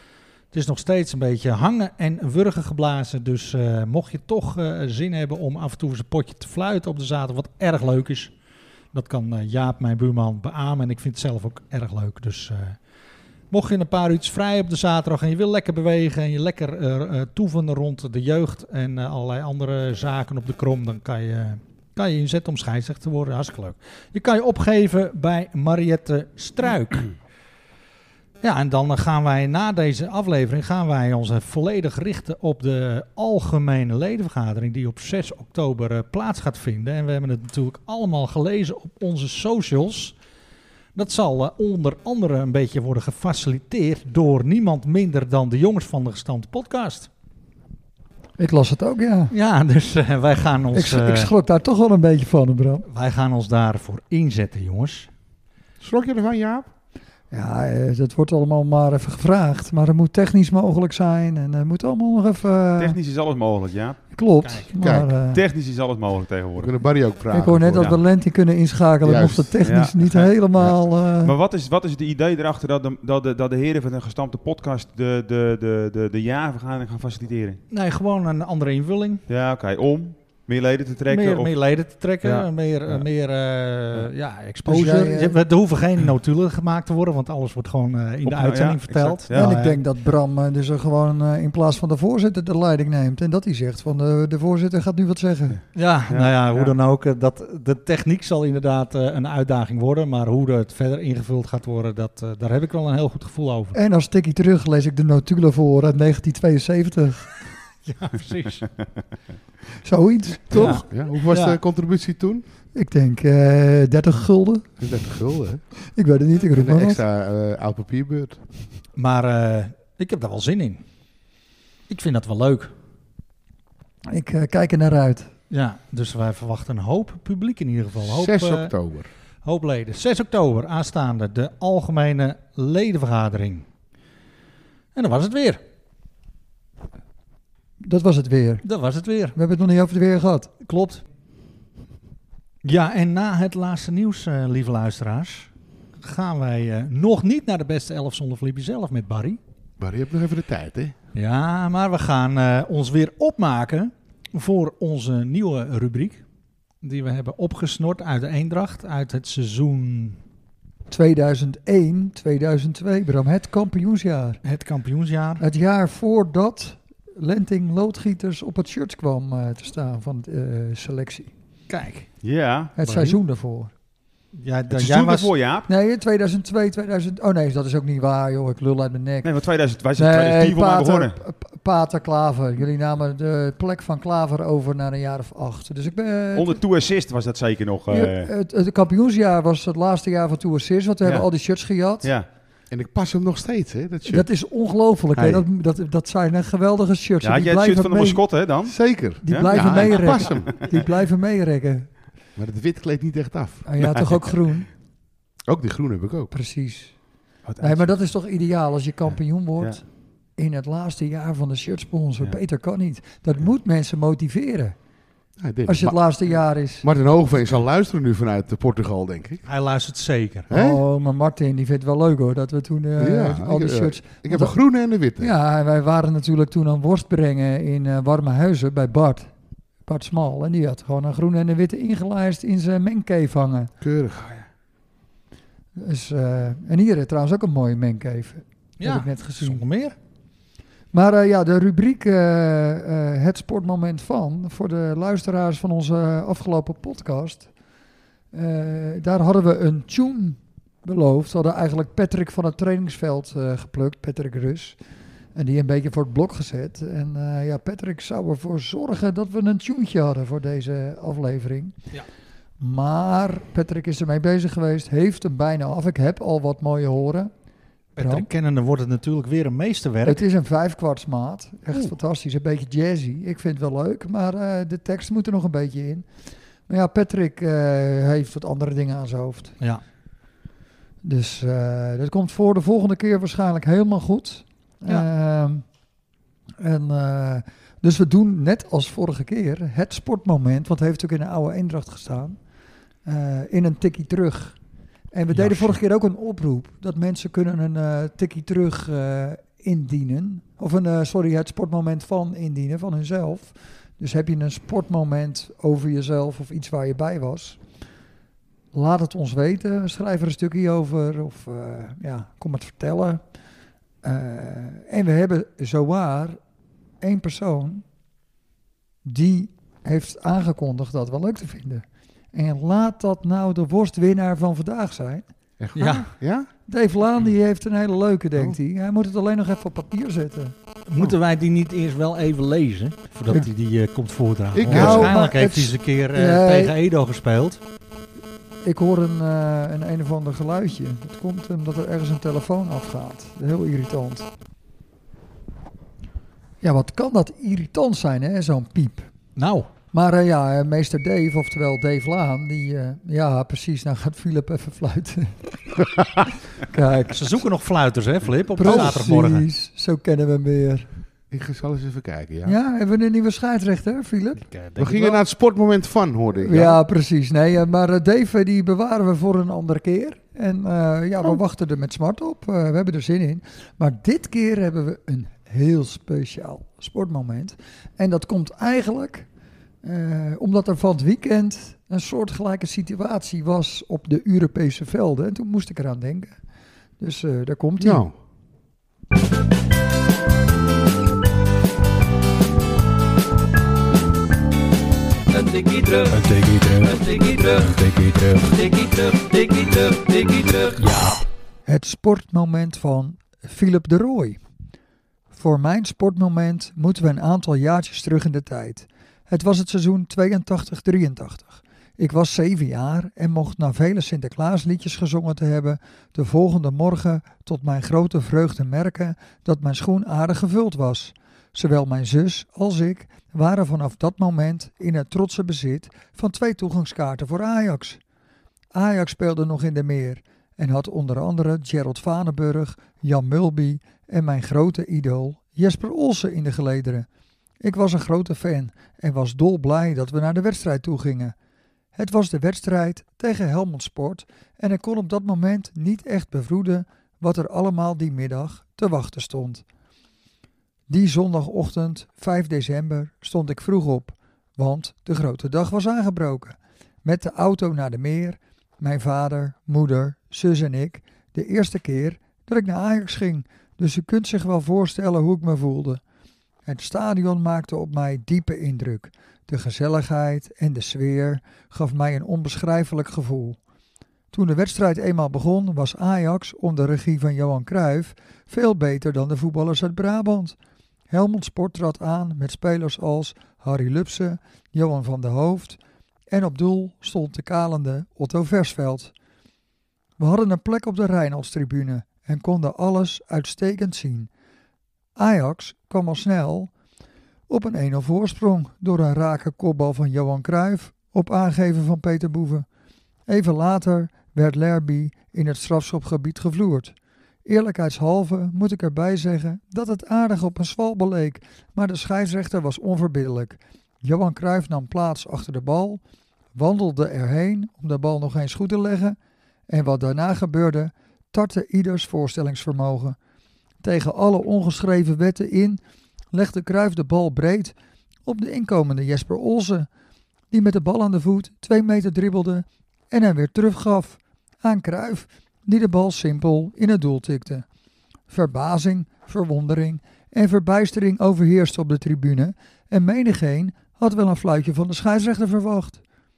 Het is nog steeds een beetje hangen en wurgen geblazen. Dus eh, mocht je toch eh, zin hebben om af en toe eens een potje te fluiten op de zaterdag, wat erg leuk is. Dat kan eh, Jaap, mijn buurman, beamen. En ik vind het zelf ook erg leuk. Dus eh, mocht je een paar uurtjes vrij op de zaterdag en je wil lekker bewegen en je lekker eh, eh, toeven rond de jeugd en eh, allerlei andere zaken op de krom, dan kan je, kan je inzetten om scheidsrechter te worden. Hartstikke leuk. Je kan je opgeven bij Mariette Struik. Ja, en dan eh, gaan wij na deze aflevering gaan wij ons eh, volledig richten op de algemene ledenvergadering die op 6 oktober eh, plaats gaat vinden. En we hebben het natuurlijk allemaal gelezen op onze socials. Dat zal eh, onder andere een beetje worden gefaciliteerd door niemand minder dan de jongens van de gestampte podcast. Ik las het ook, ja. Ja, dus eh, wij gaan Ik, ons... ik eh, schrok daar toch wel een beetje van, Bram. wij gaan ons daarvoor inzetten, jongens. Schrok je ervan, Jaap? Ja, eh, dat wordt allemaal maar even gevraagd. Maar het moet technisch mogelijk zijn. En het moet allemaal nog even... eh, Technisch is alles mogelijk, ja. Klopt. Kijk, maar, eh, Technisch is alles mogelijk We tegenwoordig. kunnen Barry ook vragen. ik hoor net voor. dat we Lenti kunnen inschakelen. Juist. Mocht het technisch Ja. niet helemaal... eh, Maar wat is, wat is het idee erachter dat de, dat de, dat de heren van de gestampte podcast de, de, de, de, de jaarvergadering gaan faciliteren? Nee, gewoon een andere invulling. Ja, oké. Om? meer leden te trekken? meer, of, meer leden te trekken, Ja. meer, eh, Ja. meer eh, ja, Dus exposure. jij, eh, Je- we- er hoeven geen notulen gemaakt te worden, want alles wordt gewoon eh, in de Opgenomen, uitzending ja, verteld. exact, ja. Nou, en ik eh, denk dat Bram eh, dus er gewoon eh, in plaats van de voorzitter de leiding neemt. En dat hij zegt van eh, de voorzitter gaat nu wat zeggen. Ja, Ja, nou ja, hoe ja. dan ook. eh, Dat, de techniek zal inderdaad eh, een uitdaging worden. Maar hoe het verder ingevuld gaat worden, dat, eh, daar heb ik wel een heel goed gevoel over. En als tikkie terug lees ik de notulen voor uit 1972. Ja, precies. Zoiets, toch? Ja, hoe was Ja. de contributie toen? Ik denk eh 30 gulden. 30 gulden, hè? Ik weet het niet, ik roep Een maar wat. extra eh, oud papierbeurt. Maar eh, ik heb daar wel zin in. Ik vind dat wel leuk. Ik eh, kijk er naar uit. Ja, dus wij verwachten een hoop publiek in ieder geval. Een Hoop, 6 eh, oktober. hoop leden. 6 oktober aanstaande de algemene ledenvergadering. En dan was het weer. Dat was het weer. Dat was het weer. We hebben het nog niet over het weer gehad. Klopt. Ja, en na het laatste nieuws, eh, lieve luisteraars, gaan wij eh, nog niet naar de beste elf zonder Flippy zelf met Barry. Maar je hebt nog even de tijd, hè? Ja, maar we gaan eh, ons weer opmaken voor onze nieuwe rubriek. Die we hebben opgesnort uit de Eendracht, uit het seizoen 2001, 2002, Bram, het kampioensjaar. het kampioensjaar. Het jaar voordat Lenting Loodgieters op het shirt kwam eh, te staan van de selectie. Kijk, Ja. Het seizoen daarvoor. ja, Het dat jij seizoen was... daarvoor, Jaap. Nee, in 2002, 2000... Oh nee, dat is ook niet waar, joh. Ik lul uit mijn nek. Nee, want 2000, wij zijn 2010 voor mij begonnen. Pater, P- Pater Klaver. Jullie namen de plek van Klaver over naar een jaar of acht. Dus ik ben... Onder Two Assist was dat zeker nog. Ja, eh, het, het kampioensjaar was het laatste jaar van Tour 6, want we Ja. hebben al die shirts gejat. ja. En ik pas hem nog steeds, hè? Dat shirt. Dat is ongelooflijk. hè. Hey. Dat, dat, dat zijn eh, geweldige shirts. ja, had die jij het shirt blijven van de mee- mascotte hè, dan? Zeker. Die Ja? blijven ja, ik pas meerekken. hem. Die blijven meerekken. Maar het wit kleedt niet echt af. Ah, ja, toch ook groen? Ook die groene heb ik ook. Precies. Wat Nee, maar dat is toch ideaal als je kampioen wordt Ja. in het laatste jaar van de shirtsponsor. Ja. Beter kan niet. Dat moet mensen motiveren Ja, Ah, dit. als je het Ma- laatste jaar is. Martin Hoogveen zal luisteren nu vanuit eh, Portugal, denk ik. Hij luistert zeker. Hè? Oh, maar Martin, die vindt het wel leuk hoor, dat we toen eh, Ja, al die ik- shirts... Ik heb een groene en een witte. Ja, en wij waren natuurlijk toen aan worst brengen in eh, warme huizen bij Bart. Bart Smal. En die had gewoon een groene en een witte ingelijst in zijn mengcave hangen. Keurig. Dus, eh, en hier eh, trouwens ook een mooie mengcave. Ja, Heb ik net gezien. zonder meer. Maar eh, ja, de rubriek eh, eh, Het Sportmoment van, voor de luisteraars van onze eh, afgelopen podcast. eh, daar hadden we een tune beloofd. We hadden eigenlijk Patrick van het trainingsveld eh, geplukt, Patrick Rus. En die een beetje voor het blok gezet. En eh, ja, Patrick zou ervoor zorgen dat we een tuentje hadden voor deze aflevering. Ja. Maar Patrick is ermee bezig geweest, heeft hem bijna af. Ik heb al wat mooie horen. Bram? Patrick kennende wordt het natuurlijk weer een meesterwerk. Het is een vijfkwartsmaat. Echt fantastisch. Een beetje jazzy. Ik vind het wel leuk, maar eh, de tekst moet er nog een beetje in. Maar ja, Patrick eh, heeft wat andere dingen aan zijn hoofd. Ja. Dus eh, dat komt voor de volgende keer waarschijnlijk helemaal goed. Ehm, en, eh, dus we doen net als vorige keer het sportmoment, want het heeft natuurlijk in de oude Eendracht gestaan, eh, in een tikkie terug. En we deden Jasje. vorige keer ook een oproep dat mensen kunnen een eh, tikkie terug eh, indienen. Of een, eh, sorry, het sportmoment van indienen, van hunzelf. Dus heb je een sportmoment over jezelf of iets waar je bij was, Laat het ons weten. Schrijf er een stukje over. Of eh, ja, kom het vertellen. Eh, en we hebben zowaar één persoon die heeft aangekondigd dat wel leuk te vinden. En laat dat nou de worstwinnaar van vandaag zijn. Echt waar? Ja, Ja? Dave Laan die heeft een hele leuke, denkt hij. Hij moet het alleen nog even op papier zetten. Ah. moeten wij die niet eerst wel even lezen, voordat hij die eh, komt voordragen? Ik- Want Nou, waarschijnlijk maar heeft hij eens het- een keer eh, Nee. tegen Edo gespeeld. Ik hoor een, eh, een een of ander geluidje. Het komt omdat er ergens een telefoon afgaat. Heel irritant. Ja, wat kan dat irritant zijn, hè, zo'n piep. Nou, Maar eh, ja, eh, meester Dave, oftewel Dave Laan, die... eh, ja, precies, nou gaat Philip even fluiten. Kijk, ze zoeken nog fluiters, hè, Flip, op zaterdagmorgen. precies, zo kennen we hem weer. Ik ga- zal eens even kijken, ja. Ja, hebben we een nieuwe scheidsrechter, Philip? Ik, eh, denk We het gingen wel. naar het sportmoment van, hoorde ik. Ja, precies. Nee, eh, maar eh, Dave, eh, die bewaren we voor een andere keer. En eh, ja, we wachten er met smart op. Eh, we hebben er zin in. Maar dit keer hebben we een heel speciaal sportmoment. En dat komt eigenlijk eh, Eh, omdat er van het weekend een soortgelijke situatie was op de Europese velden. En toen moest ik eraan denken. Dus eh, daar komt hij. Nou, Een tikkie terug, Een tikkie terug, een tikkie terug, een tikkie terug. tikkie terug, tikkie terug, tikkie terug. Het sportmoment van Philip de Rooij. Voor mijn sportmoment moeten we een aantal jaartjes terug in de tijd. Het was het seizoen 82-83. Ik was zeven jaar en mocht na vele Sinterklaasliedjes gezongen te hebben, de volgende morgen tot mijn grote vreugde merken dat mijn schoen aardig gevuld was. Zowel mijn zus als ik waren vanaf dat moment in het trotse bezit van twee toegangskaarten voor Ajax. Ajax speelde nog in de meer en had onder andere Gerald Vanenburg, Jan Mulby en mijn grote idool Jesper Olsen in de gelederen. Ik was een grote fan en was dolblij dat we naar de wedstrijd toe gingen. Het was de wedstrijd tegen Helmond Sport en ik kon op dat moment niet echt bevroeden wat er allemaal die middag te wachten stond. Die zondagochtend, 5 december, stond ik vroeg op, want de grote dag was aangebroken. Met de auto naar de meer mijn vader, moeder, zus en ik de eerste keer dat ik naar Ajax ging. Dus u kunt zich wel voorstellen hoe ik me voelde. Het stadion maakte op mij diepe indruk. De gezelligheid en de sfeer gaf mij een onbeschrijfelijk gevoel. Toen de wedstrijd eenmaal begon, was Ajax onder regie van Johan Cruijff veel beter dan de voetballers uit Brabant. Helmond Sport trad aan met spelers als Harry Lubse, Johan van der Hoofd, en op doel stond de kalende Otto Versveld. We hadden een plek op de Rijnaldstribune en konden alles uitstekend zien. Ajax kwam al snel op een 1-0 voorsprong door een rake kopbal van Johan Cruijff op aangeven van Peter Boeven. Even later werd Lerby in het strafschopgebied gevloerd. Eerlijkheidshalve moet ik erbij zeggen dat het aardig op een zwalbe leek, maar de scheidsrechter was onverbiddelijk. Johan Cruijff nam plaats achter de bal, wandelde erheen om de bal nog eens goed te leggen en wat daarna gebeurde tartte ieders voorstellingsvermogen. Tegen alle ongeschreven wetten in legde Cruijff de bal breed op de inkomende Jesper Olsen, die met de bal aan de voet twee meter dribbelde en hem weer teruggaf aan Cruijff, die de bal simpel in het doel tikte. Verbazing, verwondering en verbijstering overheersten op de tribune en menigeen had wel een fluitje van de scheidsrechter verwacht.